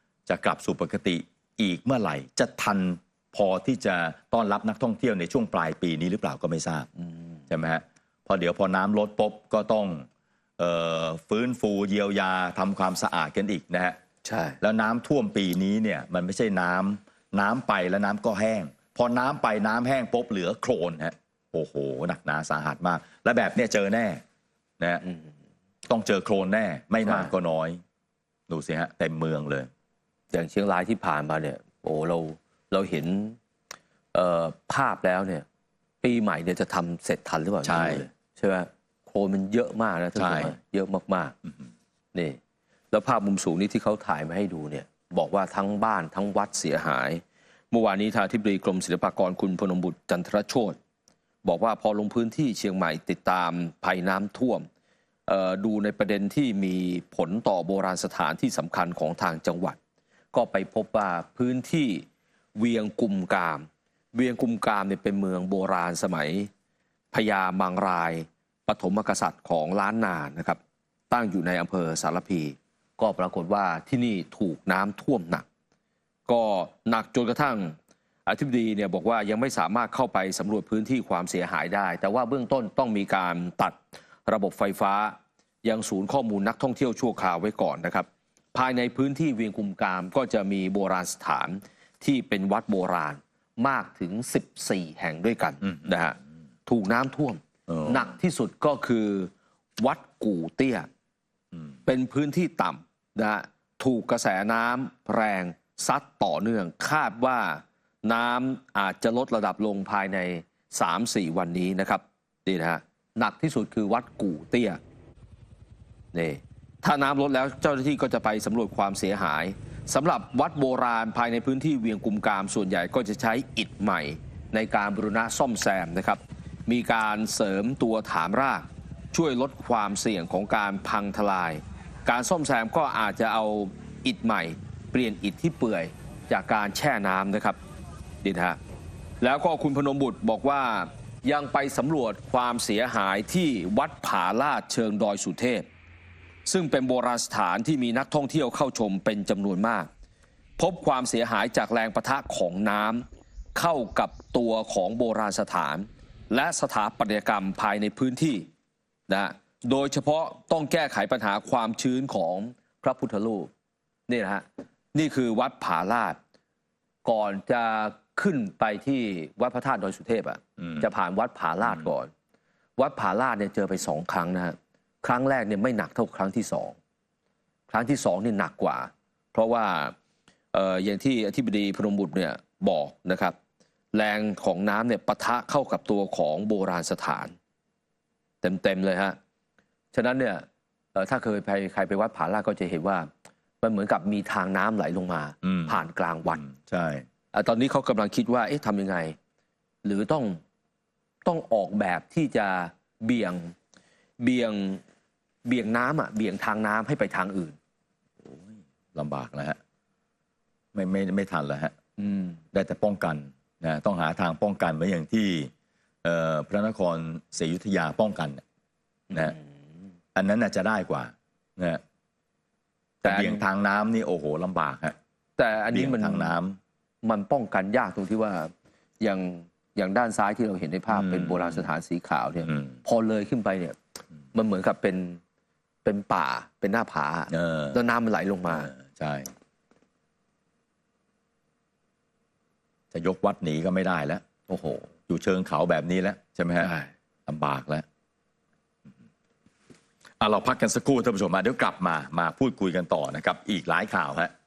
จะกลับสู่ปกติอีกเมื่อไหร่ จะทันพอที่จะต้อนรับนักท่องเที่ยวในช่วงปลายปีนี้หรือเปล่าก็ไม่ทราบอืมใช่ไหมฮะพอเดี๋ยวพอน้ำลดปุ๊บก็ต้องเอ่อฟื้นฟูเยียวยาทำความสะอาดกันอีกนะฮะใช่แล้วน้ำท่วมปีนี้เนี่ยมันไม่ใช่น้ำน้ำไปแล้วน้ำก็แห้ง พอน้ำไปน้ำแห้งปุ๊บเหลือโคลนฮะโอ้โหหนักหนาสาหัสมาก และแบบเนี้ยเจอแน่นะฮะอืมต้องเจอโคลนแน่ ไม่มากใช่ก็น้อย ดูสิฮะเต็มเมืองเลย อย่างเชียงรายที่ผ่านมาเนี่ย โอ้เราเราเห็นเอ่อภาพแล้วเนี่ย ปีใหม่เนี่ยจะทำเสร็จทันหรือเปล่าใช่ไม่รู้เลยใช่ไหมโคลนมันเยอะมากนะท่านผู้ชมใช่ฮะเยอะมากๆนี่ แล้วภาพมุมสูงนี้ที่เขาถ่ายมาให้ดูเนี่ย บอกว่าทั้งบ้านทั้งวัดเสียหาย เมื่อวานนี้ทางทิบดีกรมศิลปากรคุณพนมบุตรจันทรโชตบอกว่าพอลงพื้นที่เชียงใหม่ติดตามภัยน้ำท่วม ดูในประเด็นที่มีผลต่อโบราณสถานที่สำคัญของทางจังหวัด ก็ไปพบว่าพื้นที่เวียงกุมกาม เวียงกุมกามเนี่ยเป็นเมืองโบราณสมัยพญามังรายปฐมกษัตริย์ของล้านนานะครับ ตั้งอยู่ในอำเภอสารพี ก็ปรากฏว่าที่นี่ถูกน้ำท่วมหนัก ก็หนักจนกระทั่งอธิบดีเนี่ยบอกว่ายังไม่สามารถเข้าไปสำรวจพื้นที่ความเสียหายได้ แต่ว่าเบื้องต้นต้องมีการตัดระบบไฟฟ้า ยังศูนย์ข้อมูลนักท่องเที่ยวชั่วคราวไว้ก่อนนะครับ ภายในพื้นที่เวียงกุมกามก็จะมีโบราณสถานที่เป็นวัดโบราณมากถึง 14 แห่งด้วยกันอืมนะฮะถูกน้ำท่วมเออหนักที่สุดก็คือวัดกู่เตี้ยอืมเป็นพื้นที่ต่ำนะฮะถูกกระแสน้ำแรง ซัดต่อเนื่องคาดว่าน้ำอาจจะลดระดับลงภายใน 3-4 วันนี้นะครับนี่นะฮะหนักที่สุดคือวัดกู่เตี้ยนี่ถ้าน้ำลดแล้วเจ้าหน้าที่ก็จะไปสำรวจความเสียหายสำหรับวัดโบราณภายในพื้นที่เวียงกุมกาม ส่วนใหญ่ก็จะใช้อิฐใหม่ ในการบรุณะซ่อมแซมนะครับ มีการเสริมตัวฐานราก ช่วยลดความเสี่ยงของการพังทลาย การซ่อมแซมก็อาจจะเอาอิฐใหม่ ปลี่ยนอิฐที่เปื่อยจากการแช่น้ำนะครับดีนะฮะแล้วก็คุณพนมบุตรบอกว่ายังไปสำรวจความเสียหายที่วัดผาลาดเชิงดอยสุเทพ ซึ่งเป็นโบราณสถานที่มีนักท่องเที่ยวเข้าชมเป็นจำนวนมาก พบความเสียหายจากแรงประทะของน้ำเข้ากับตัวของโบราณสถาน และสถาปัตยกรรมภายในพื้นที่นะโดยเฉพาะต้องแก้ไขปัญหาความชื้นของพระพุทธรูปนี่นะฮะ นี่คือวัดผาลาด ก่อนจะขึ้นไปที่วัดพระธาตุดอยสุเทพอะอืมจะผ่านวัดผาลาดก่อน วัดผาลาดเนี่ยเจอไปสองครั้งนะฮะครั้งแรกเนี่ยไม่หนักเท่าครั้งที่สองครั้งที่สองนี่หนักกว่า เพราะว่าเอ่ออย่างที่อธิบดีพนมบุตรเนี่ยบอกนะครับ แรงของน้ำเนี่ยปะทะเข้ากับตัวของโบราณสถาน เต็มๆเลยฮะฉะนั้นเนี่ยเอ่อถ้าเคยไปใครไปวัดผาลาดก็จะเห็นว่า มันเหมือนกับมีทางน้ำไหลลงมาอืมผ่านกลางวัดใช่อะตอนนี้เขากำลังคิดว่า เอ๊ะทำยังไง หรือต้องต้องออกแบบที่จะเบี่ยงเบี่ยงเบี่ยงน้ำอะเบี่ยงทางน้ำให้ไปทางอื่นลำบากแล้วฮะไม่ไม่ไม่ทันแล้วฮะอืมได้แต่ป้องกันนะต้องหาทางป้องกันเหมือนอย่างที่เอ่อพระนครศรีอยุธยาป้องกันน่ะนะอันนั้นน่ะจะได้กว่านะ แต่แต่อันเบี่ยงทางน้ำนี่โอ้โหลำบากฮะแต่อันนี้เบี่ยงมันทางน้ำมันป้องกันยากตรงที่ว่าอย่างอย่างด้านซ้ายที่เราเห็นในภาพอืมเป็นโบราณสถานสีขาวเนี่ยอืมพอเลยขึ้นไปเนี่ย มันเหมือนกับเป็นเป็นป่าเป็นหน้าผาเออแล้วน้ำมันไหลลงมาเออใช่จะยกวัดหนีก็ไม่ได้แล้ว โอ้โห อยู่เชิงเขาแบบนี้แล้ว ใช่ไหมฮะใช่ลำบากแล้วอะ เราพักกันสักครู่ท่านผู้ชมมาเดี๋ยวกลับมามาพูดคุยกันต่อนะครับ อีกหลายข่าวฮะ